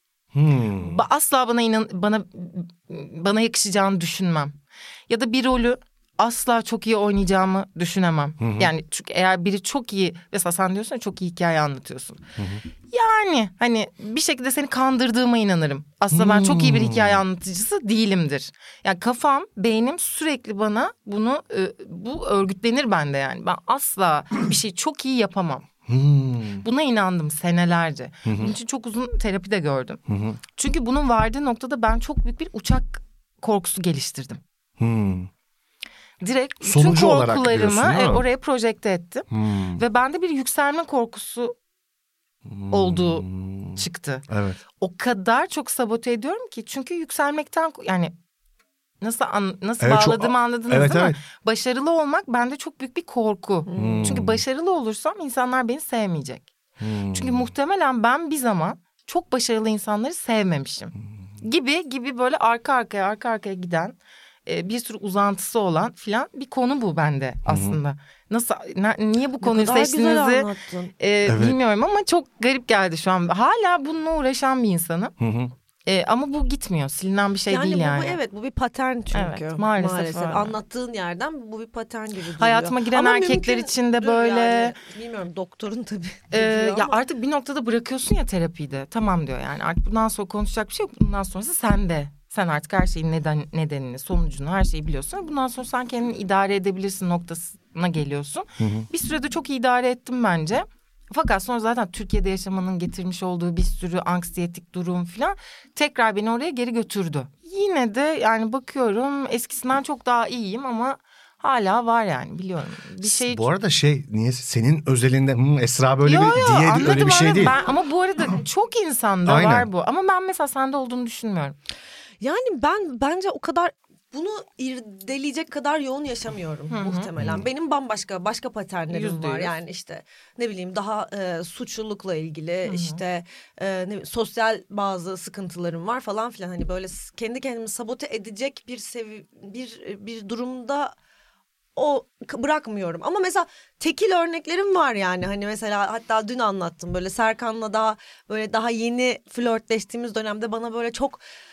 Hmm. Ba- asla bana inan bana bana yakışacağını düşünmem. Ya da bir rolü asla çok iyi oynayacağımı düşünemem. Yani çünkü eğer biri çok iyi mesela sen diyorsun ya, çok iyi hikaye anlatıyorsun. Yani hani bir şekilde seni kandırdığıma inanırım. Aslında ben çok iyi bir hikaye anlatıcısı değilimdir. Yani kafam, beynim sürekli bana bunu e, bu örgütlenir bende yani. Ben asla bir şey çok iyi yapamam. Hmm. Buna inandım senelerce. Bunun için çok uzun terapi de gördüm. Hı hı. Çünkü bunun vardığı noktada ben çok büyük bir uçak korkusu geliştirdim. Hmm. Direkt Sonucu bütün olarak korkularımı diyorsun, e, değil mi? oraya projekte ettim. Hmm. Ve bende bir yükselme korkusu olduğu Hmm. çıktı. Evet. O kadar çok sabote ediyorum ki çünkü yükselmekten yani nasıl an- nasıl Evet, çok- bağladığımı anladınız Evet, değil mi? evet. Başarılı olmak bende çok büyük bir korku. Çünkü başarılı olursam insanlar beni sevmeyecek. Hmm. Çünkü muhtemelen ben bir zaman çok başarılı insanları sevmemişim. Hmm. Gibi gibi böyle arka arkaya arka arkaya giden e, bir sürü uzantısı olan filan bir konu bu bende aslında. Nasıl ne- niye bu konuyu Ne kadar güzel seçtiğinizi anlattın. e, Evet. bilmiyorum ama çok garip geldi şu an. Hala bununla uğraşan bir insanım. Hı hı. E, ama bu gitmiyor. Silinen bir şey yani değil bu, yani. bu evet bu bir patern çünkü. Evet, maalesef öyle. Anlattığın yerden bu bir patern gibi duruyor. Hayatıma giren Ama erkekler mümkün- için de Dur böyle. yani, bilmiyorum doktorun tabii. Ee, dediği ya ama- artık bir noktada bırakıyorsun ya terapiyi de. Tamam diyor yani artık bundan sonra konuşacak bir şey yok. Bundan sonrası sende. Sen artık her şeyin neden nedenini, sonucunu, her şeyi biliyorsun. Bundan sonra sen kendini idare edebilirsin noktasına geliyorsun. Bir sürede çok iyi idare ettim bence. Fakat sonra zaten Türkiye'de yaşamanın getirmiş olduğu bir sürü anksiyetik durum falan tekrar beni oraya geri götürdü. Yine de yani bakıyorum eskisinden çok daha iyiyim ama hala var yani biliyorum. Bir şey Bu arada şey niye senin özelinde "Hmm, Esra böyle Yo, bir yo, diye anladım, öyle bir şey anladım. değil. Ben- ama bu arada çok insanda Aynen. var bu. Ama ben mesela sende olduğunu düşünmüyorum. Yani ben bence o kadar bunu irdeleyecek kadar yoğun yaşamıyorum muhtemelen. Benim bambaşka başka paternlerim Yüzde var. yüz. Yani işte ne bileyim daha e, suçlulukla ilgili işte e, ne bileyim, sosyal bazı sıkıntılarım var falan filan. Hani böyle s- kendi kendimi sabote edecek bir sevi bir bir durumda o k- bırakmıyorum. Ama mesela tekil örneklerim var yani. Hani mesela hatta dün anlattım böyle Serkan'la daha böyle daha yeni flörtleştiğimiz dönemde bana böyle çok